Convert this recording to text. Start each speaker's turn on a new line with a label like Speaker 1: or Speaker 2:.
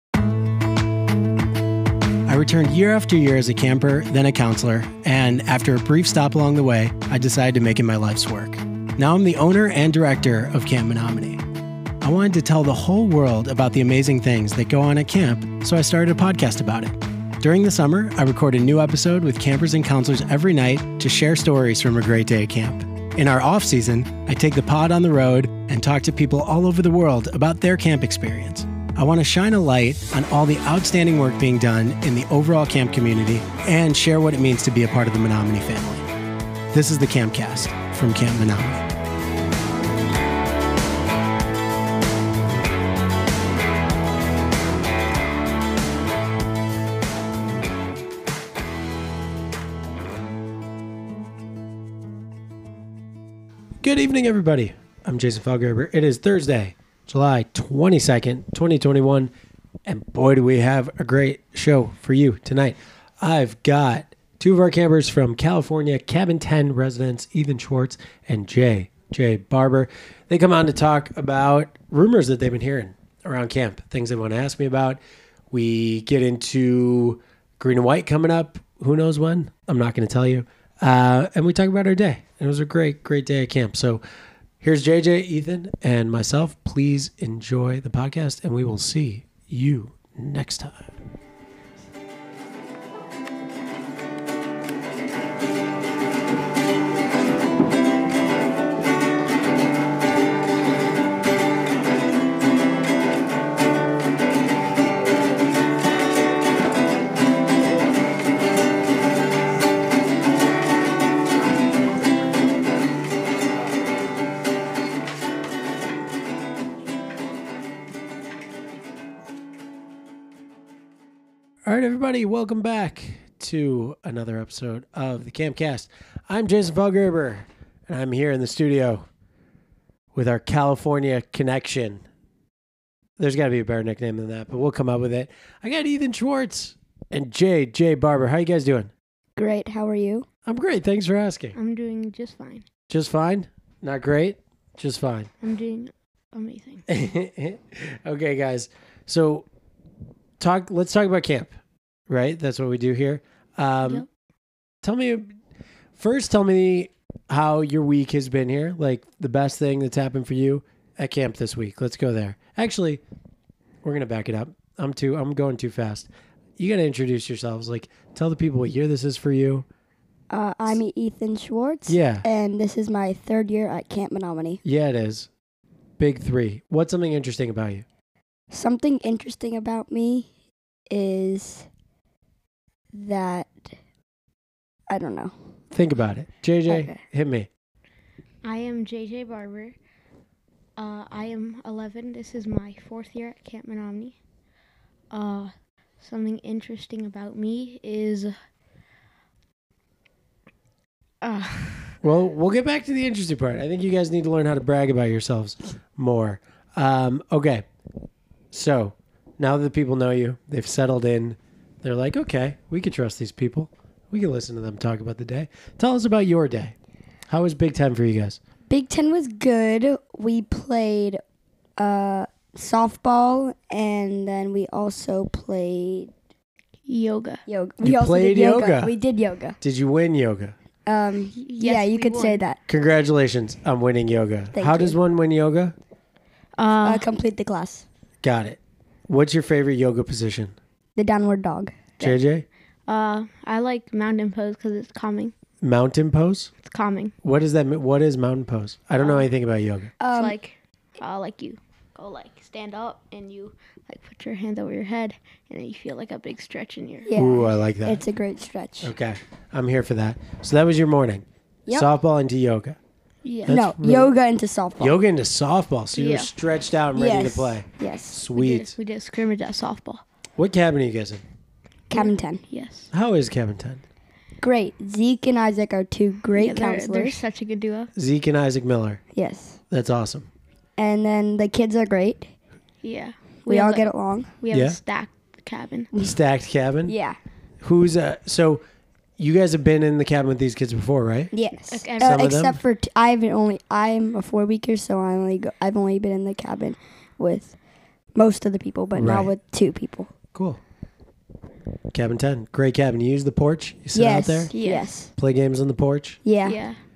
Speaker 1: I returned year after year as a camper, then a counselor, and after a brief stop along the way, I decided to make it my life's work. Now I'm the owner and director of Camp Menominee. I wanted to tell the whole world about the amazing things that go on at camp, so I started a podcast about it. During the summer, I record a new episode with campers and counselors every night to share stories from a great day at camp. In our off season, I take the pod on the road and talk to people all over the world about their camp experience. I want to shine a light on all the outstanding work being done in the overall camp community and share what it means to be a part of the Menominee family. This is the Campcast from Camp Menominee. Good evening, everybody. I'm Jason Felgraber. It is Thursday, July 22nd, 2021. And boy, do we have a great show for you tonight. I've got two of our campers from California, Cabin 10 residents, Ethan Schwartz and Jay, Jay Barber. They come on to talk about rumors that they've been hearing around camp, things they want to ask me about. We get into green and white coming up. Who knows when? I'm not going to tell you uh, and we talk about our day. It was a great, great day at camp. So here's JJ, Ethan, and myself. Please enjoy the podcast, and we will see you next time. All right, everybody, welcome back to another episode of the Campcast. I'm Jason Felgraber, and I'm here in the studio with our California connection. There's got to be a better nickname than that, but we'll come up with it. I got Ethan Schwartz and Jay Jay Barber. How you guys doing?
Speaker 2: Great. How are you?
Speaker 1: I'm great. Thanks for asking.
Speaker 2: I'm doing just fine.
Speaker 1: Just fine. Not great. Just fine.
Speaker 2: I'm doing amazing.
Speaker 1: okay, guys. So talk. Let's talk about camp. Right. That's what we do here. Um,
Speaker 2: Yep.
Speaker 1: Tell me first. Tell me how your week has been here. Like the best thing that's happened for you at camp this week. Let's go there. Actually, we're gonna back it up. I'm too. I'm going too fast. You gotta introduce yourselves. Like tell the people what year this is for you.
Speaker 2: Uh, I'm Ethan Schwartz.
Speaker 1: Yeah.
Speaker 2: And this is my third year at Camp Menominee.
Speaker 1: Yeah, it is. Big three. What's something interesting about you?
Speaker 2: Something interesting about me is that I don't know.
Speaker 1: Think about it. JJ,
Speaker 2: Okay.
Speaker 1: hit me.
Speaker 3: I am JJ Barber. Uh, I am 11. This is my fourth year at Camp Menominee. Uh, something interesting about me is. Uh,
Speaker 1: Well, we'll get back to the interesting part. I think you guys need to learn how to brag about yourselves more. Um, okay. So now that people know you, they've settled in. They're like, okay, we can trust these people. We can listen to them talk about the day. Tell us about your day. How was Big Ten for you guys?
Speaker 2: Big Ten was good. We played uh, softball, and then we also played
Speaker 3: yoga.
Speaker 2: yoga. We
Speaker 1: You
Speaker 2: also
Speaker 1: played
Speaker 2: did yoga.
Speaker 1: yoga?
Speaker 2: We did yoga.
Speaker 1: Did you win yoga?
Speaker 2: Um, yeah, you
Speaker 3: we
Speaker 2: could say
Speaker 3: won.
Speaker 2: that.
Speaker 1: Congratulations on winning yoga.
Speaker 2: Thank
Speaker 1: how
Speaker 2: you.
Speaker 1: does one win yoga?
Speaker 2: Uh,
Speaker 1: Uh-huh.
Speaker 3: Uh,
Speaker 2: complete the class.
Speaker 1: Got it. What's your favorite yoga position?
Speaker 2: The downward dog.
Speaker 1: JJ?
Speaker 3: uh, I like mountain pose because it's calming.
Speaker 1: Mountain pose?
Speaker 3: It's calming.
Speaker 1: What is that? mi- What is mountain pose? I don't know anything about yoga.
Speaker 2: Um,
Speaker 3: it's like, uh, like you go like stand up and you like put your hands over your head and then you feel like a big stretch in your.
Speaker 2: yeah.
Speaker 1: Ooh, I like that.
Speaker 2: It's a great stretch.
Speaker 1: Okay, I'm here for that. So that was your morning.
Speaker 2: Yep.
Speaker 1: Softball into yoga.
Speaker 3: Yeah.
Speaker 2: no,
Speaker 1: really-
Speaker 2: yoga into softball.
Speaker 1: Yoga into softball. So you
Speaker 3: Yeah.
Speaker 1: were stretched out and ready to play.
Speaker 2: Yes.
Speaker 3: We
Speaker 1: Sweet.
Speaker 3: did, we did scrimmage at softball.
Speaker 1: What cabin are you guys in?
Speaker 2: Cabin 10.
Speaker 3: Yes.
Speaker 1: How is cabin 10?
Speaker 2: Great. Zeke and Isaac are two great
Speaker 3: Yeah, they're,
Speaker 2: counselors.
Speaker 3: they're such a good duo.
Speaker 1: Zeke and Isaac Miller.
Speaker 2: Yes.
Speaker 1: That's awesome.
Speaker 2: And then the kids are great.
Speaker 3: Yeah.
Speaker 2: We, all
Speaker 3: have
Speaker 2: get
Speaker 3: a,
Speaker 2: along.
Speaker 3: we have
Speaker 1: Yeah.
Speaker 3: a stacked cabin.
Speaker 1: Stacked cabin.
Speaker 2: Yeah.
Speaker 1: Who's uh? So you guys have been in the cabin with these kids before, right?
Speaker 2: Yes.
Speaker 3: Okay.
Speaker 2: Uh,
Speaker 3: Some
Speaker 1: of them?
Speaker 2: except for t- I've only I'm a four weeker, so I only go, I've only been in the cabin with most of the people, but not
Speaker 1: Right.
Speaker 2: with two people.
Speaker 1: Cool. Cabin 10. Great cabin. You use the porch. You sit
Speaker 2: yes.
Speaker 1: out there,
Speaker 2: Yes.
Speaker 1: play games on the porch.
Speaker 2: Yeah.
Speaker 3: Yeah.